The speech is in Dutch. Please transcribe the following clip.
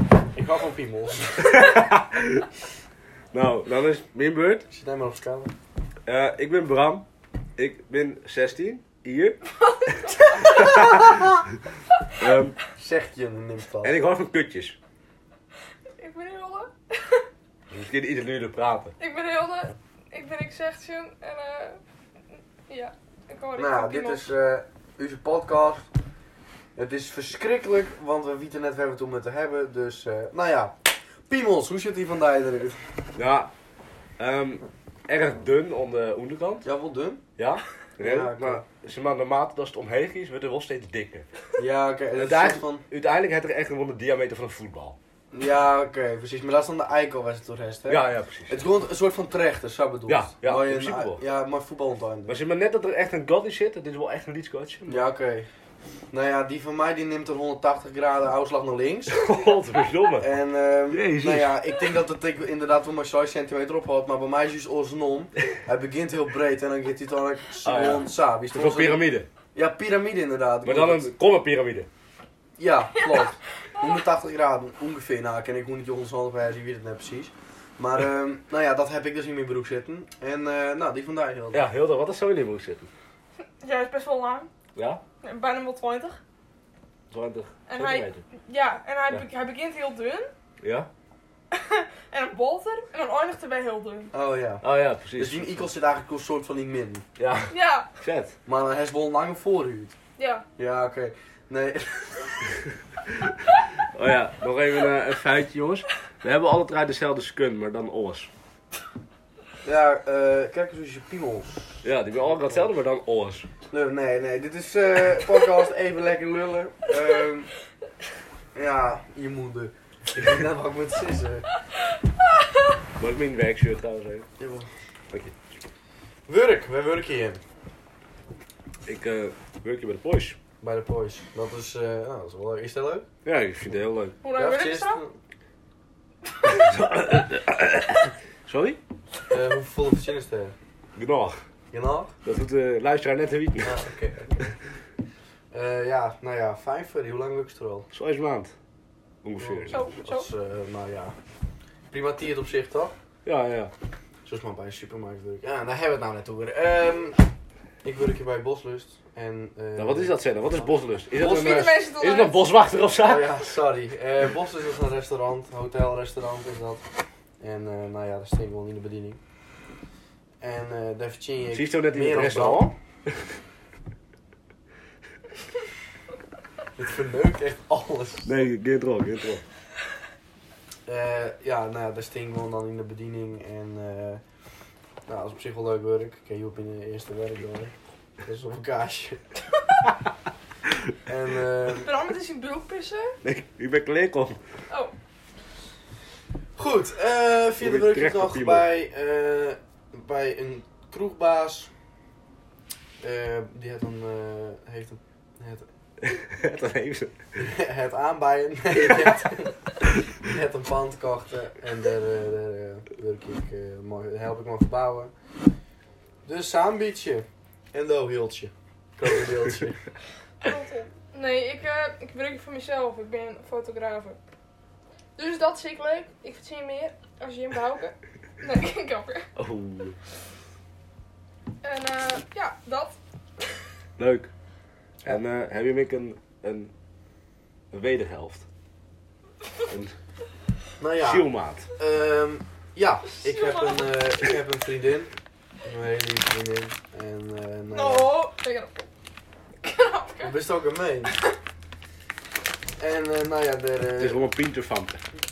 ik hou van piemels. Nou, dan is mijn beurt. Ik zit helemaal op schaal. Eh, ik ben Bram. Ik ben 16. Hier. Ehm, Zeg je een nimfal. en ik hou van kutjes. Ik ben Hilde. Dus Misschien ieder nu te praten. Ik ben Hilde. Ik ben Xertium. En eh. ja, ik hoor ik Nou, van dit Piemel. is eh onze podcast. Het is verschrikkelijk, want we weten net waar we het om het te hebben. Dus, eh, nou ja. Piemels, hoe zit die vandaag eruit? Ja. ehm, erg dun aan de onderkant. Ja, wel dun. Ja. Ja, Redelijk. oké. Maar, zeg maar naarmate dat het omheen is, wordt het wel steeds dikker. Ja, oké. dat is Daar- een soort van... Uiteindelijk heeft er echt gewoon de diameter van een voetbal. Ja, oké, precies. Maar dat is dan de eikel was het door rest, hè? Ja, ja, precies. Het is gewoon een soort van trechter, zo bedoeld. Ja, ja, Waar je in een- principe wel. Ja, maar voetbal ontwikkelen. Maar zeg maar net dat er echt een god in zit. Het is wel echt een liedskotje. Ja, oké. Nou ja, die van mij die neemt een 180 graden uitslag naar links. Godverdomme. En ehm, Jezus. nou ja, ik denk dat het ik inderdaad wel maar 6 centimeter ophaalt, maar bij mij is het oorsnom. Hij begint heel breed en dan gaat hij dan ook Ah, ja. gewoon sabi. Dat is een piramide. Ja, piramide inderdaad. Maar dan Klopt. een komme piramide. Ja, klopt. 180 graden ongeveer. Nou, ken ik hoe niet jongens bij zien wie het net precies. Maar ehm, nou ja, dat heb ik dus in mijn broek zitten. En eh, nou, die vandaag heel. Ja, heel dat. Wat is zo in die broek zitten? Ja, is best wel lang. Ja? Bijna wel 20. 20 En hij, centimeter. ja, en hij, Ja. be- hij begint heel dun. Ja? En een bolter. En dan eindigt hij bij heel dun. Oh ja. Oh ja, Dus precies. die ikel zit eigenlijk een soort van in midden. Ja, Ja, vet. Maar hij is wel een lange voorhuid. ja. Ja, oké. Nee. Oh ja, nog even eh, een feitje jongens. We hebben alle drie dezelfde skun, maar dan alles. Ja, eh, kijk eens hoe je piemels. Ja, die ben alle drie hetzelfde, maar dan alles. Nee, nee, nee. Dit is eh podcast even lekker lullen. Ehm, ja, je moeder. Ik ben net ook met sissen. Mag ik mijn werkshirt trouwens even? Jawel. Dank je. Werk, wij werken hier. Ik eh, werk hier bij de boys. Bij de boys. Dat is, eh, nou, dat is wel leuk. Is dat leuk? Ja, ik vind het heel leuk. Hoe lang wil ik precies. zo? Sorry? Eh, hoeveel verzin is er? Genoeg. Genau? Dat doet de luisteraar net een week. Ja, oké. Eh, ja, nou ja, vijf. eh, Hoe lang werk je er al? Zes maand. Ongeveer. Zo, Dat zo. is, eh, nou ja. Prima tiert op zich, toch? Ja, ja. Zoals maar bij een supermarkt werk. Ja, daar hebben we het nou net over. Ehm, ik werk hier bij Boslust. En, eh, Nou, wat is dat verder? Wat is boslust? Is dat Bos- een, Vinden eh, mensen het is dat leuk? een boswachter of zo? Oh ja, sorry. Eh Boslust is een restaurant, hotelrestaurant is dat. En eh, nou ja, dat steekt wel in de bediening. En eh daar verdien je... Zie je zo net in meer het dan restaurant? Het verneukt echt alles. Nee, geen droog, geen droog. Eh, ja, nou ja, daar sting gewoon dan in de bediening en eh nou, dat is op zich wel leuk werk. Ik heb op in de eerste werk door. Dat is op een kaasje. en eh, Bram, het is in broek pissen. Nee, ik ben kleerkom. Oh, goed, eh Moet vierde ik werk ik terecht op nog iemand? bij, eh, bij een kroegbaas. Eh, die heeft een, eh, heeft een, het, Dat heeft ze. het aanbijen. Nee, die heeft, die heeft een pand kocht eh, en daar, eh, daar eh, werk ik, eh, mooi, daar help ik me verbouwen. Dus saambietje. En dat hieltje. Krokodiltje. kloten. Nee, ik, eh, ik werk voor mezelf. Ik ben fotograaf. Dus dat is ik leuk. Ik verzin meer. Als je hem behouden. Nee, ik ook. Oh, En eh, ja, dat. leuk. En eh, heb je Mick een, een, een wederhelft? Een nou ja. ja, ehm, ja ik, heb een, eh, ik heb een vriendin. Een hele lieve vriendin. En eh nou, ja, Oh, ik heb een dat best ook een mee. En eh, nou ja, daar, eh, Het is gewoon een pintje van.